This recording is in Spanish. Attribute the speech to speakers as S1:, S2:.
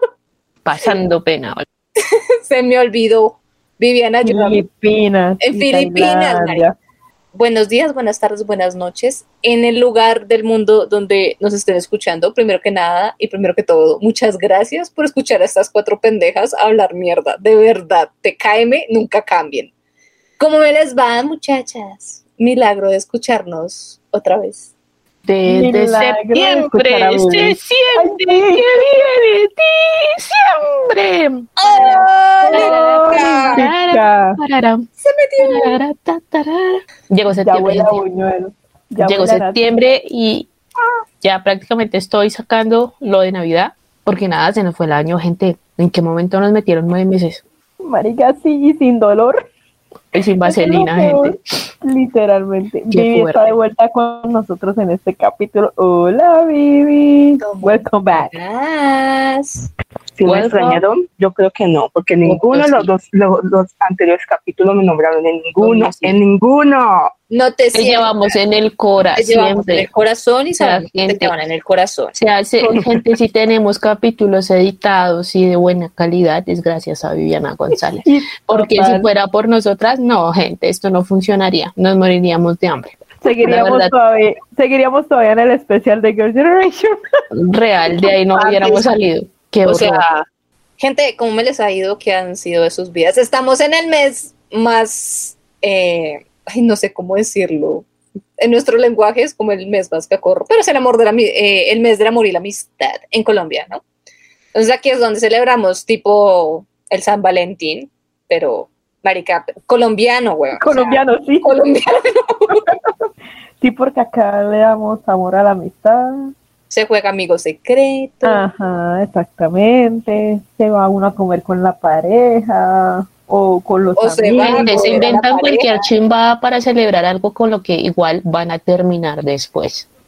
S1: pasando pena.
S2: Se me olvidó. Viviana, ayúdame.
S3: Filipinas.
S2: En
S3: y
S2: Filipinas,
S3: Tailandia.
S2: Buenos días, buenas tardes, buenas noches. En el lugar del mundo donde nos estén escuchando, primero que nada y primero que todo, muchas gracias por escuchar a estas cuatro pendejas hablar mierda. De verdad, te caeme, nunca cambien. ¿Cómo me les va, muchachas? Milagro de escucharnos otra vez.
S1: Desde
S3: Milagro escuchar
S1: septiembre
S3: a Blue.
S1: se siente que
S3: Ay, sí.
S1: viene diciembre.
S2: ¡Hola!
S3: Chica,
S1: Pararam, tarara, ta, tarara. Llegó
S3: Ya huele
S1: septiembre,
S3: a buñuelo. Ya
S1: llegó
S3: huele a nata.
S1: septiembre y ya prácticamente estoy sacando lo de Navidad, porque nada, se nos fue el año, gente. ¿En qué momento nos metieron nueve meses?
S3: Marica, sí, y sin dolor.
S1: Y sin vaselina,
S3: Es lo
S1: gente.
S3: peor, Literalmente.
S1: Qué
S3: Vivi está
S1: fuerte.
S3: de vuelta con nosotros en este capítulo. Hola, Vivi.
S2: ¿Cómo
S3: Welcome back.
S2: Buenas.
S4: Si me
S1: Bueno.
S4: extrañaron, yo creo que no, porque ninguno de
S1: sí.
S4: los, dos, los, los anteriores capítulos me nombraron en ninguno,
S1: Bueno, sí.
S4: en ninguno.
S2: No te
S1: Te
S2: sientas,
S1: llevamos en el cora
S2: te llevamos en el
S1: siempre.
S2: corazón y sabemos que
S1: gente.
S2: te llevan en el corazón.
S1: Se hace, gente, si tenemos capítulos editados y de buena calidad, es gracias a Viviana González.
S3: Y
S1: Porque si
S3: total,
S1: fuera por nosotras, no, gente, esto no funcionaría. Nos moriríamos de hambre. la
S3: seguiríamos
S1: verdad-
S3: todavía, seguiríamos todavía en el especial de Girl Generation.
S1: Real, de ahí no hubiéramos salido. Qué
S2: O
S1: horror.
S2: sea, gente, ¿cómo me les ha ido? ¿Qué han sido de sus vidas? Estamos en el mes más, eh, ay, no sé cómo decirlo. En nuestro lenguaje es como el mes más cacorro, pero es el amor de la, mi- eh, el mes del amor y la amistad en Colombia, ¿no? Entonces aquí es donde celebramos tipo el San Valentín, pero marica colombiano, güey.
S3: Colombiano, sí.
S2: colombiano.
S3: Sí, porque acá le damos amor a la amistad.
S2: Se juega amigo secreto.
S3: Ah, Ajá, exactamente. Se va uno a comer con la pareja o con los
S2: O se
S3: amigos.
S2: van
S1: Gente,
S2: a
S1: se
S2: poder a
S1: inventan
S2: la
S1: cualquier
S2: pareja.
S1: chimba para celebrar algo con lo que igual van a terminar después.